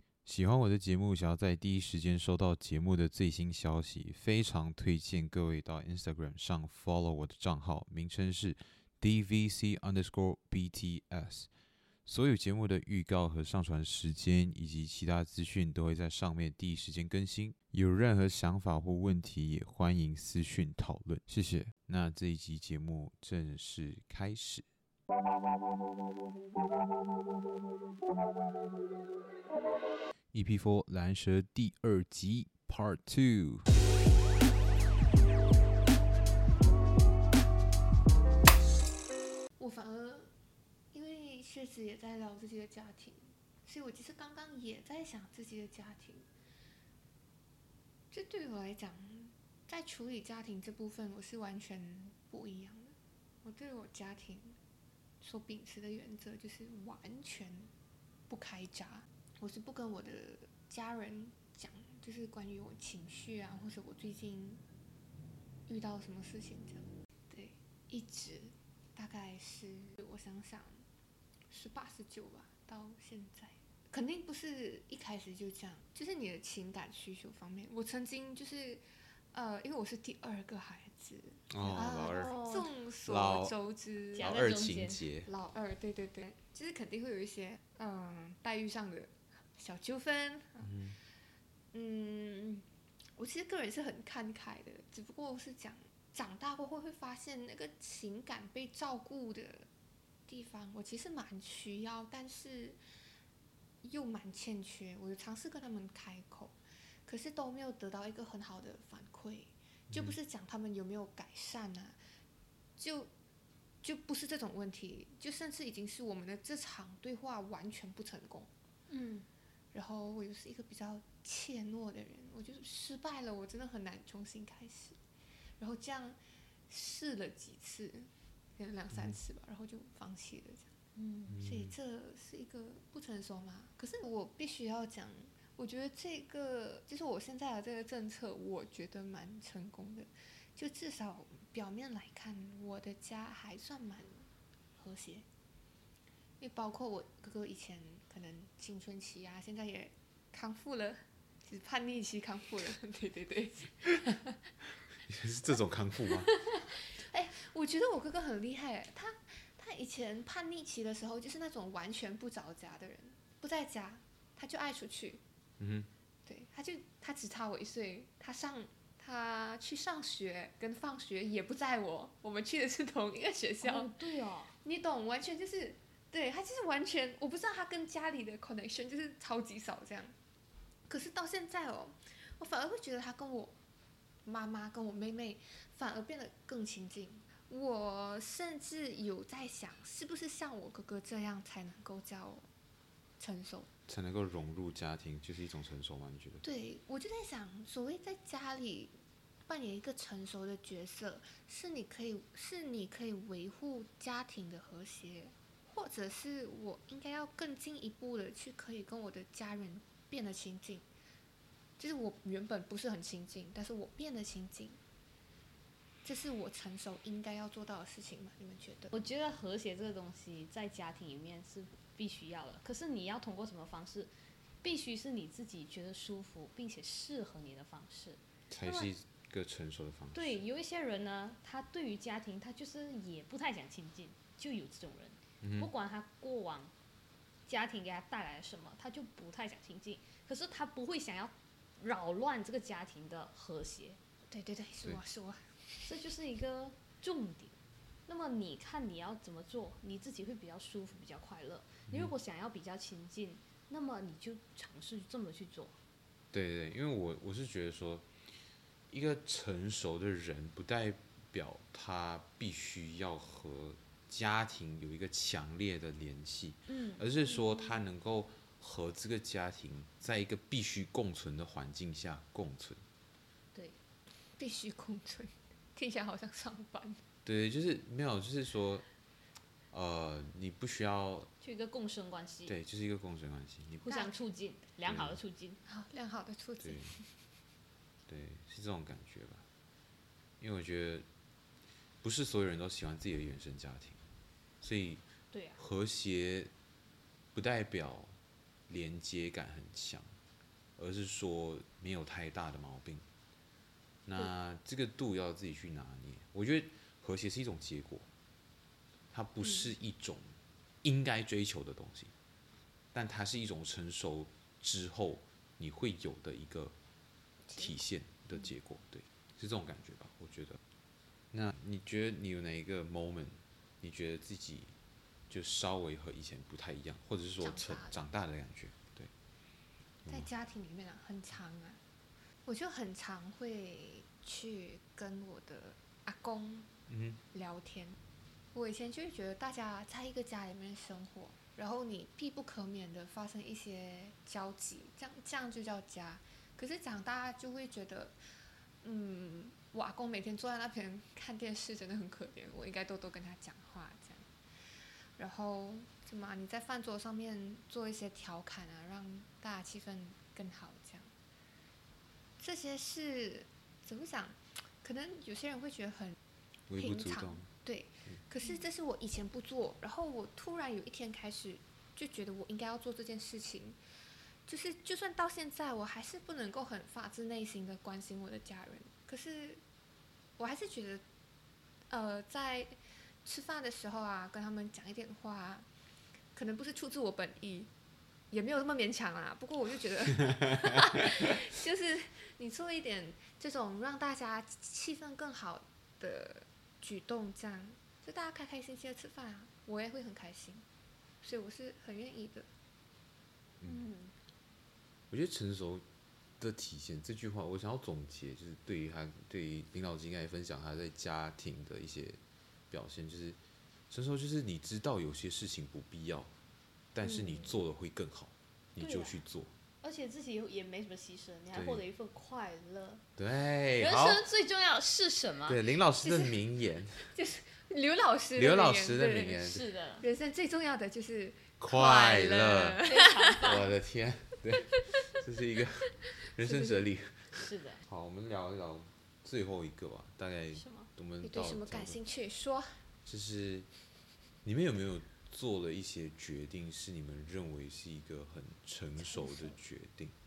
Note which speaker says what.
Speaker 1: 喜欢我的节目，想要在第一时间收到节目的最新消息，非常推荐各位到 Instagram 上 follow 我的账号，名称是 DVC underscore BTS。所有节目的预告和上传时间以及其他资讯都会在上面第一时间更新。有任何想法或问题，也欢迎私讯讨论。谢谢。那这一集节目正式开始。EP，E Four 蓝蛇第二集 Part Two。
Speaker 2: 我反而因为确实也在聊自己的家庭，所以我其实刚刚也在想自己的家庭。这对我来讲，在处理家庭这部分，我是完全不一样的。我对我家庭所秉持的原则就是完全不开闸，我是不跟我的家人讲，就是关于我情绪啊，或者我最近遇到什么事情这样。对，一直大概是我想想，十八十九吧，到现在，肯定不是一开始就这样。就是你的情感需求方面，我曾经就是，呃，因为我是第二个孩子，啊
Speaker 3: 哦，
Speaker 2: 众所
Speaker 1: 老
Speaker 2: 周知，
Speaker 3: 夹在中间
Speaker 1: 节，
Speaker 2: 老二，对对对，就是肯定会有一些嗯待遇上的小纠纷。啊嗯我其实个人是很看开的，只不过是讲长大过后会发现那个情感被照顾的地方，我其实蛮需要，但是又蛮欠缺。我有尝试跟他们开口，可是都没有得到一个很好的反馈，
Speaker 1: 嗯
Speaker 2: 就不是讲他们有没有改善啊，就就不是这种问题，就甚至已经是我们的这场对话完全不成功。
Speaker 3: 嗯，
Speaker 2: 然后我又是一个比较怯懦的人，我就失败了，我真的很难重新开始。然后这样试了几次，可能两三次吧，然后就放弃了这样。
Speaker 3: 嗯，
Speaker 2: 所以这是一个不成熟嘛。可是我必须要讲，我觉得这个就是我现在的这个政策，我觉得蛮成功的。就至少表面来看，我的家还算蛮和谐，因为包括我哥哥以前可能青春期啊，现在也康复了，就是叛逆期康复了。 对对对，
Speaker 1: 嗯 是这种康 复吗？
Speaker 2: 我觉得我哥哥很厉害，他他以前叛逆期的时候就是那种完全不着家的人，不在家他就爱出去，
Speaker 1: 嗯
Speaker 2: 对，他就他只差我一岁，他上他去上学跟放学也不在我，我们去的是同一个学校，
Speaker 3: 哦对哦，
Speaker 2: 你懂，完全就是对他就是完全我不知道他跟家里的 connection 就是超级少这样，可是到现在哦，我反而会觉得他跟我妈妈跟我妹妹反而变得更亲近。我甚至有在想，是不是像我哥哥这样才能够叫成熟？
Speaker 1: 哼，才能够融入家庭，就是一种成熟嘛？你觉得？
Speaker 2: 对，我就在想，所谓在家里扮演一个成熟的角色，是你可以是你可以维护家庭的和谐，或者是我应该要更进一步的去可以跟我的家人变得亲近，就是我原本不是很亲近，但是我变得亲近，这是我成熟应该要做到的事情嘛？你们觉得？
Speaker 3: 我觉得和谐这个东西在家庭里面是必须要的，可是你要通过什么方式，必须是你自己觉得舒服并且适合你的方式。
Speaker 1: 才是一个成熟的方式。
Speaker 3: 对，有一些人呢，他对于家庭他就是也不太想亲近，就有这种人，
Speaker 1: 嗯
Speaker 3: 不
Speaker 1: 哼，
Speaker 3: 管他过往家庭给他带来了什么，他就不太想亲近，可是他不会想要扰乱这个家庭的和谐。
Speaker 2: 对对对，是
Speaker 1: 对
Speaker 2: 我是我。
Speaker 3: 这就是一个重点。那么你看你要怎么做，你自己会比较舒服、比较快乐。你
Speaker 1: 嗯
Speaker 3: 如果想要比较亲近，那么你就尝试这么去做。
Speaker 1: 对对对，因为我我是觉得说，一个成熟的人不代表他必须要和家庭有一个强烈的联系，
Speaker 3: 嗯，
Speaker 1: 而是说他能够和这个家庭在一个必须共存的环境下共存。
Speaker 3: 对，
Speaker 2: 必须共存， 听起来好像上班。
Speaker 1: 对，就是没有，就是说，呃，你不需要，
Speaker 3: 就一个共生关系，
Speaker 1: 对，嗯就是一个共存关系，你
Speaker 3: 互相促进，良好的促进。
Speaker 2: 好，良好的处置
Speaker 1: 对。，对，是这种感觉吧。因为我觉得，不是所有人都喜欢自己的原生家庭，所以
Speaker 3: 对啊，
Speaker 1: 和谐不代表连接感很强，而是说没有太大的毛病。那这个度要自己去拿捏。我觉得和谐是一种结果，它不是一种应该追求的东西，但它是一种成熟之后你会有的一个体现的结果，对，是这种感觉吧？我觉得。那你觉得你有哪一个 moment，你觉得自己就稍微和以前不太一样，或者是说
Speaker 3: 长
Speaker 1: 成
Speaker 3: 大了
Speaker 1: 长大的感觉？对，
Speaker 2: 在家庭里面啊，很常啊，我就很常会去跟我的阿公
Speaker 1: 嗯
Speaker 2: 聊天。我以前就是觉得大家在一个家里面生活，然后你必不可免的发生一些交集，这样这样就叫家。可是长大就会觉得，嗯，我阿公每天坐在那边看电视真的很可怜，我应该多多跟他讲话这样。然后什么啊，你在饭桌上面做一些调侃啊，让大家气氛更好这样。这些是怎么讲？可能有些人会觉得很
Speaker 1: 微不
Speaker 2: 平
Speaker 1: 足
Speaker 2: 常
Speaker 1: 道。
Speaker 2: 对，可是这是我以前不做，然后我突然有一天开始就觉得我应该要做这件事情，就是就算到现在我还是不能够很发自内心的关心我的家人，可是我还是觉得，呃，在吃饭的时候啊，跟他们讲一点话啊、可能不是出自我本意。也没有那么勉强啊，不过我就觉得，就是你做一点这种让大家气氛更好的举动，这样就大家开开心心的吃饭啊，我也会很开心，所以我是很愿意的。
Speaker 3: 嗯，
Speaker 1: 我觉得成熟的体现这句话，我想要总结，就是对于他对于领导应该分享他在家庭的一些表现，就是成熟就是你知道有些事情不必要，但是你
Speaker 3: 嗯
Speaker 1: 做的会更好，你
Speaker 3: 对
Speaker 1: 就
Speaker 3: 啦
Speaker 1: 去做。
Speaker 3: 而且自己也没什么牺牲，你还
Speaker 1: 对
Speaker 3: 获得一份快乐。
Speaker 1: 对，
Speaker 3: 人
Speaker 1: 好，
Speaker 3: 生最重要的是什么？
Speaker 1: 对林老师的名言，
Speaker 2: 刘老师的名
Speaker 1: 刘
Speaker 2: 言，
Speaker 1: 老师的
Speaker 2: 对
Speaker 1: 名言，
Speaker 3: 是的，
Speaker 2: 人生最重要的就是
Speaker 1: 快
Speaker 2: 乐。
Speaker 1: 乐。
Speaker 3: 非常
Speaker 1: 我的天，对，这是一个人生哲理。
Speaker 3: 是的。
Speaker 1: 好，我们聊一聊最后一个吧，大概
Speaker 3: 什么？
Speaker 1: 我们
Speaker 2: 你对
Speaker 1: 到
Speaker 2: 什么
Speaker 1: 差
Speaker 2: 感
Speaker 1: 不多
Speaker 2: 兴趣？说，
Speaker 1: 就是你们有没有做了一些决定，是你们认为是一个很成熟嗯的决定？